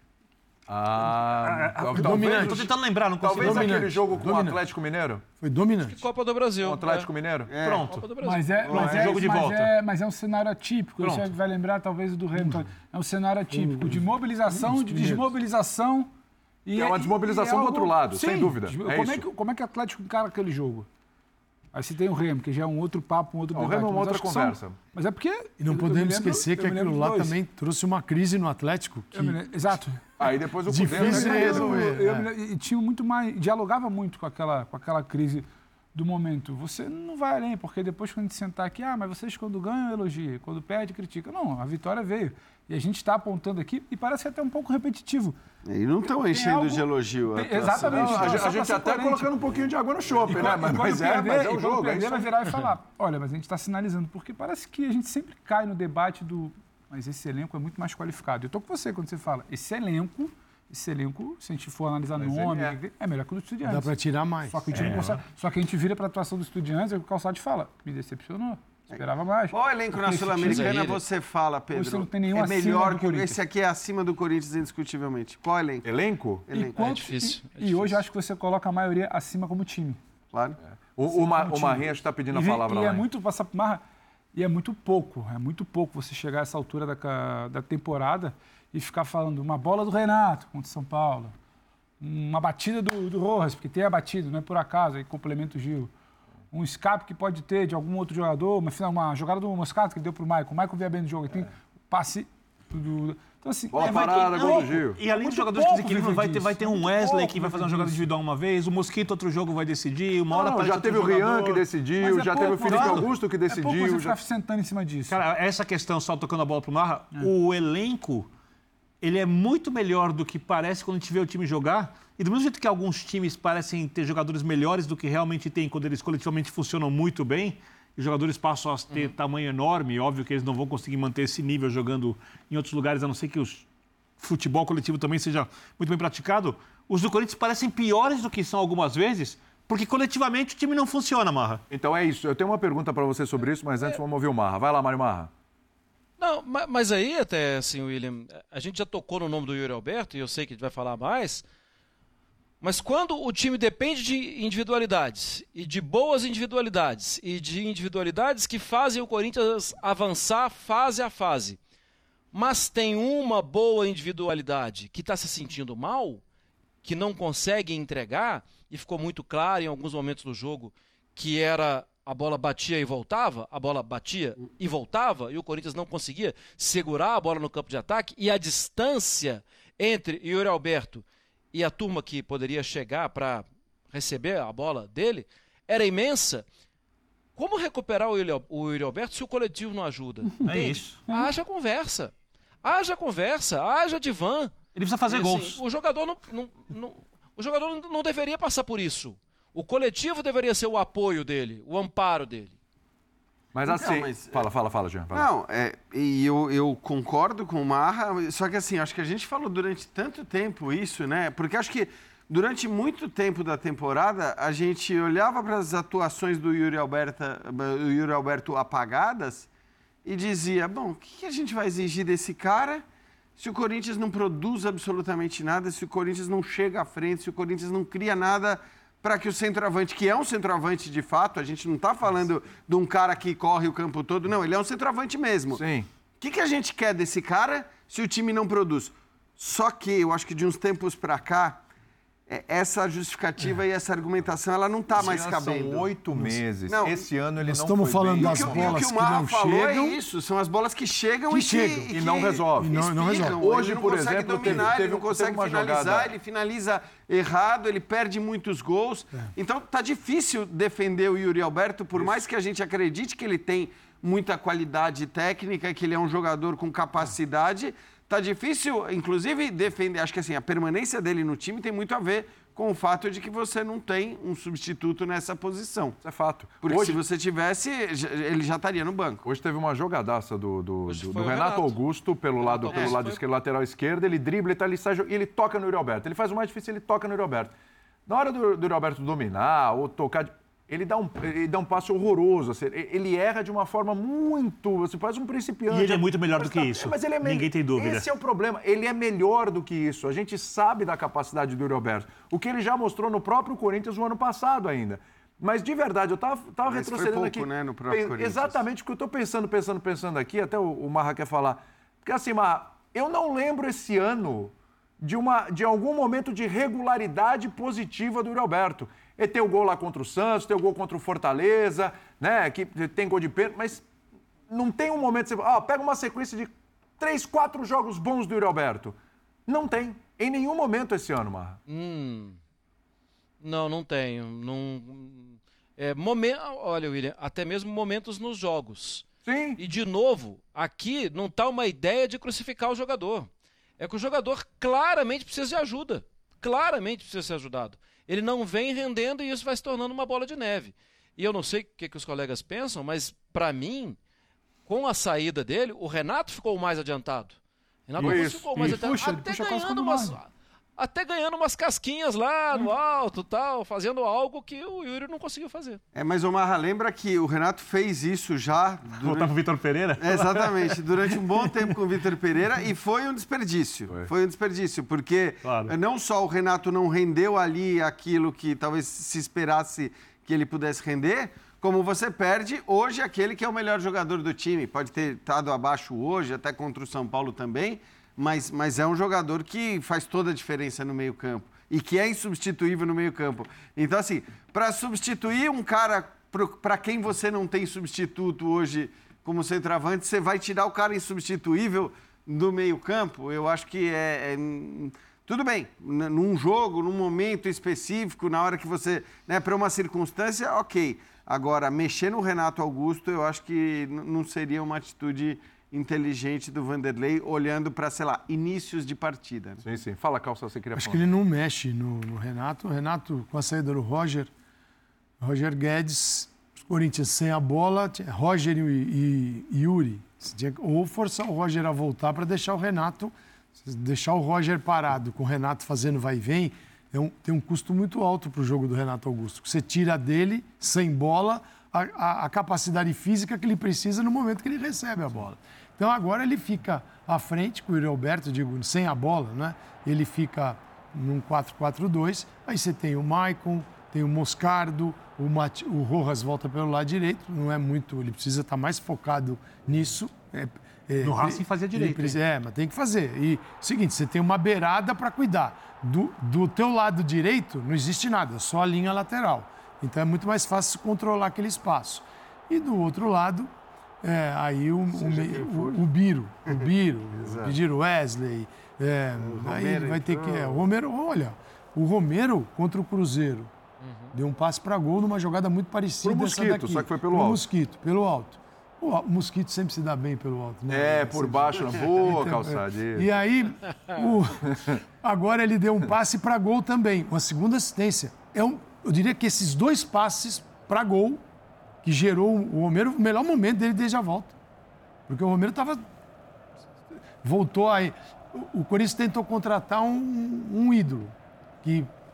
Ah, Estou dominante. tentando lembrar, não consigo. Talvez Dominante, aquele jogo com o dominante. Atlético Mineiro. Foi dominante. Copa do Brasil. Com o Atlético é. Mineiro. Pronto. Copa do Brasil. Mas é, mas, Pronto, é, jogo de mas, volta. é, mas é um cenário atípico. Você Pronto. vai lembrar, talvez, do Hamilton. É um cenário atípico de mobilização, de primeiros. desmobilização. E Que é uma desmobilização do outro lado, sem dúvida. Sim. É como, é que, como é que o Atlético encara aquele jogo? Aí você tem o Remo, que já é um outro papo, um outro Não, o debate. Remo é uma mas outra que são- conversa. Mas é porque... E não eu- eu podemos lembro- esquecer que eu aquilo lá dois. também trouxe uma crise no Atlético. Que Eu me Exato. Aí depois o Difícil Cudê, de né? resolver. Eu é. lembro- e tinha muito mais, dialogava muito com aquela, com aquela crise do momento. Você não vai além, porque depois quando a gente sentar aqui, ah, mas vocês quando ganham elogia, quando perde critica. Não, a vitória veio. E a gente está apontando aqui e parece até um pouco repetitivo. E não estão enchendo algo- de elogio. Tem- exatamente. Não, a, gente- a gente até coerente. colocando um pouquinho de água no chope, né? Mas, mas é, perder, mas é o jogo. É perder, isso vai virar e falar, olha, mas a gente está sinalizando, porque parece que a gente sempre cai no debate do, mas esse elenco é muito mais qualificado. Eu estou com você quando você fala, esse elenco, esse elenco, se a gente for analisar Mas nome, é. é. melhor que o do Estudiantes. Dá para tirar mais. Só que, a gente não consegue- só que a gente vira para a atuação do Estudiantes e o Calçado fala, me decepcionou, esperava mais. Qual elenco na Sul-Americana você fala, Pedro? Você não tem nenhum é acima melhor do que Corinthians. esse aqui é acima do Corinthians indiscutivelmente. Qual elenco? Elenco? Elenco, Enquanto- difícil, é E, e difícil. hoje eu acho que você coloca a maioria acima como time. claro. O, o, Ma- o time. Marrinhas está pedindo a E, palavra e lá. é muito Marra, e é muito pouco, é muito pouco você chegar a essa altura da, da temporada e ficar falando uma bola do Renato contra o São Paulo, uma batida do, do Rojas, porque tem a batida, não é por acaso, aí complementa o Gil. Um escape que pode ter de algum outro jogador, uma, final- uma jogada do Moscato que ele deu pro Maicon. O Maicon via bem no jogo, ele tem passe do... Então, assim, Bola é, parada, gol do pouco. Gil. E além dos jogadores que pouco desequilibram, vai ter, vai ter um Wesley que vai pouco fazer uma jogada disso. individual uma vez, o Mosquito outro jogo vai decidir, uma hora Não, já teve o Rian que decidiu, é já teve o pouco, Felipe claro. Augusto que É pouco decidiu. você já... ficar sentando em cima disso. Cara, essa questão, só tocando a bola pro Marra, o elenco, ele é muito melhor do que parece quando a gente vê o time jogar. E do mesmo jeito que alguns times parecem ter jogadores melhores do que realmente tem quando eles coletivamente funcionam muito bem, e os jogadores passam a ter tamanho enorme, óbvio que eles não vão conseguir manter esse nível jogando em outros lugares, a não ser que o futebol coletivo também seja muito bem praticado. Os do Corinthians parecem piores do que são algumas vezes, porque coletivamente o time não funciona, Marra. Então é isso. Eu tenho uma pergunta para você sobre isso, mas antes vamos ouvir o Marra. Vai lá, Mário Marra. Não, ma- mas aí até, assim, William, a gente já tocou no nome do Yuri Alberto, e eu sei que a gente vai falar mais, mas quando o time depende de individualidades, e de boas individualidades, e de individualidades que fazem o Corinthians avançar fase a fase, mas tem uma boa individualidade que está se sentindo mal, que não consegue entregar, e ficou muito claro em alguns momentos do jogo que era a bola batia e voltava, a bola batia e voltava, e o Corinthians não conseguia segurar a bola no campo de ataque, e a distância entre Yuri Alberto e a turma que poderia chegar para receber a bola dele era imensa. Como recuperar o Yuri, Alberto se o coletivo não ajuda? É isso. Haja conversa. Haja conversa, haja divã. Ele precisa fazer E, gols. assim, o jogador não, não- não- o jogador não deveria passar por isso. O coletivo deveria ser o apoio dele, o amparo dele. Mas Então, assim. mas- Fala, fala, fala, Jean. fala. Não, é, e eu, eu concordo com o Marra, só que assim, acho que a gente falou durante tanto tempo isso, né? Porque acho que durante muito tempo da temporada, a gente olhava para as atuações do Yuri, Alberta, do Yuri Alberto apagadas e dizia, bom, o que que a gente vai exigir desse cara se o Corinthians não produz absolutamente nada, se o Corinthians não chega à frente, se o Corinthians não cria nada para que o centroavante, que é um centroavante de fato, a gente não está falando de um cara que corre o campo todo, não, ele é um centroavante mesmo. Sim. O que, que a gente quer desse cara se o time não produz? Só que eu acho que de uns tempos para cá, essa justificativa e essa argumentação, ela não está mais cabendo. São oito meses. Não, Esse ano ele nós não estamos foi falando bem. das o que, o bolas que o que não falou chegam. é isso, são as bolas que chegam Que e chegam. que, E não resolve. E não- não resolve. Hoje, ele não por consegue exemplo, teve- dominar, teve- ele não teve consegue uma finalizar, jogada- ele finaliza errado, ele perde muitos gols. É. Então tá difícil defender o Yuri Alberto, por mais que a gente acredite que ele tem muita qualidade técnica, que ele é um jogador com capacidade, tá difícil, inclusive, defender. Acho que assim, a permanência dele no time tem muito a ver com o fato de que você não tem um substituto nessa posição. Isso é fato. Porque Hoje, se você tivesse, ele já estaria no banco. Hoje teve uma jogadaça do, do, do- do Renato, Renato. Augusto pelo lado, Renato pelo lado foi- esquerdo, lateral esquerdo, ele dribla, ele, tá sai, jo- e ele toca no Yuri Alberto. Ele faz o mais difícil, ele toca no Yuri Alberto. Na hora do, do Yuri Alberto dominar ou tocar, de- ele dá um, ele dá um passe horroroso. assim, ele erra de uma forma muito. Você faz um principiante. E ele é muito melhor do que tá- isso. Mas ele é me- Ninguém tem dúvida. Esse é o problema. Ele é melhor do que isso. A gente sabe da capacidade do Yuri Alberto. O que ele já mostrou no próprio Corinthians no ano passado ainda. Mas de verdade, eu tava, tava Mas foi retrocedendo pouco, aqui. né, no próprio Corinthians. Exatamente o que eu tô pensando, pensando, pensando aqui, até o, o Marra quer falar. Porque assim, Marra, eu não lembro esse ano de, uma, de algum momento de regularidade positiva do Yuri Alberto. Ele tem o gol lá contra o Santos, tem o gol contra o Fortaleza, né? Que tem gol de pênalti, mas não tem um momento que você fala, ah, pega uma sequência de três, quatro jogos bons do Yuri Alberto. Não tem. Em nenhum momento esse ano, Marra. Hum, não, não tenho. Não, é, momen- olha, William, até mesmo momentos nos jogos. Sim. E, de novo, aqui não está uma ideia de crucificar o jogador. É que o jogador claramente precisa de ajuda. Claramente precisa ser ajudado. Ele não vem rendendo e isso vai se tornando uma bola de neve. E eu não sei o que, que os colegas pensam, mas, para mim, com a saída dele, o Renato ficou mais adiantado. Renato Isso, ficou mais isso. adiantado. Puxa, até puxa ganhando umas. Até ganhando umas casquinhas lá no alto tal, fazendo algo que o Yuri não conseguiu fazer. É, mas o Marra lembra que o Renato fez isso já. Voltar Durante... pro Vitor Pereira? É, Exatamente, durante um bom tempo com o Vitor Pereira e foi um desperdício. Foi. Foi, um desperdício, porque Claro. não só o Renato não rendeu ali aquilo que talvez se esperasse que ele pudesse render, como você perde hoje aquele que é o melhor jogador do time. Pode ter estado abaixo hoje, até contra o São Paulo também, mas, mas é um jogador que faz toda a diferença no meio-campo e que é insubstituível no meio-campo. Então, assim, para substituir um cara para quem você não tem substituto hoje como centroavante, você vai tirar o cara insubstituível do meio-campo? Eu acho que é. é- tudo bem, num jogo, num momento específico, na hora que você. Né, para uma circunstância, ok. Agora, mexer no Renato Augusto, eu acho que não seria uma atitude inteligente do Vanderlei, olhando para, sei lá, inícios de partida. né? Sim, sim. Fala, Calça, você queria Acho que falar. ele não mexe no, no Renato. O Renato, com a saída do Roger, Roger Guedes, os Corinthians sem a bola, Roger e, e- e Yuri. Tinha que ou forçar o Roger a voltar para deixar o Renato, deixar o Roger parado com o Renato fazendo vai e vem, é um- tem um custo muito alto para o jogo do Renato Augusto. Você tira dele, sem bola, a, a- a capacidade física que ele precisa no momento que ele recebe a bola. Então agora ele fica à frente com o Yuri Alberto, digo, sem a bola, né? Ele fica num 4-4-2. Aí você tem o Maicon, tem o Moscardo, o, Mati- o Rojas volta pelo lado direito. Não é muito, ele precisa estar mais focado nisso. É- é- No Racing ele- fazia ele direito, precisa- é, mas tem que fazer. E seguinte, você tem uma beirada para cuidar. Do, do teu lado direito não existe nada, só a linha lateral. Então é muito mais fácil controlar aquele espaço. E do outro lado, é, aí o, o, o, o, Biro, o Biro, pedir Wesley, é, aí vai ter que. É, o Romero, olha, o Romero contra o Cruzeiro uhum. deu um passe para gol numa jogada muito parecida. Pro Mosquito, só que foi pelo Pro alto. Mosquito, pelo alto. O mosquito sempre se dá bem pelo alto, né? É, por baixo, na boa, então, calçadinha. E aí, o, agora ele deu um passe para gol também, uma segunda assistência. É um, eu diria que esses dois passes para gol que gerou o Romero, o melhor momento dele desde a volta. Porque o Romero estava. Voltou aí. O Corinthians tentou contratar um, um ídolo, que,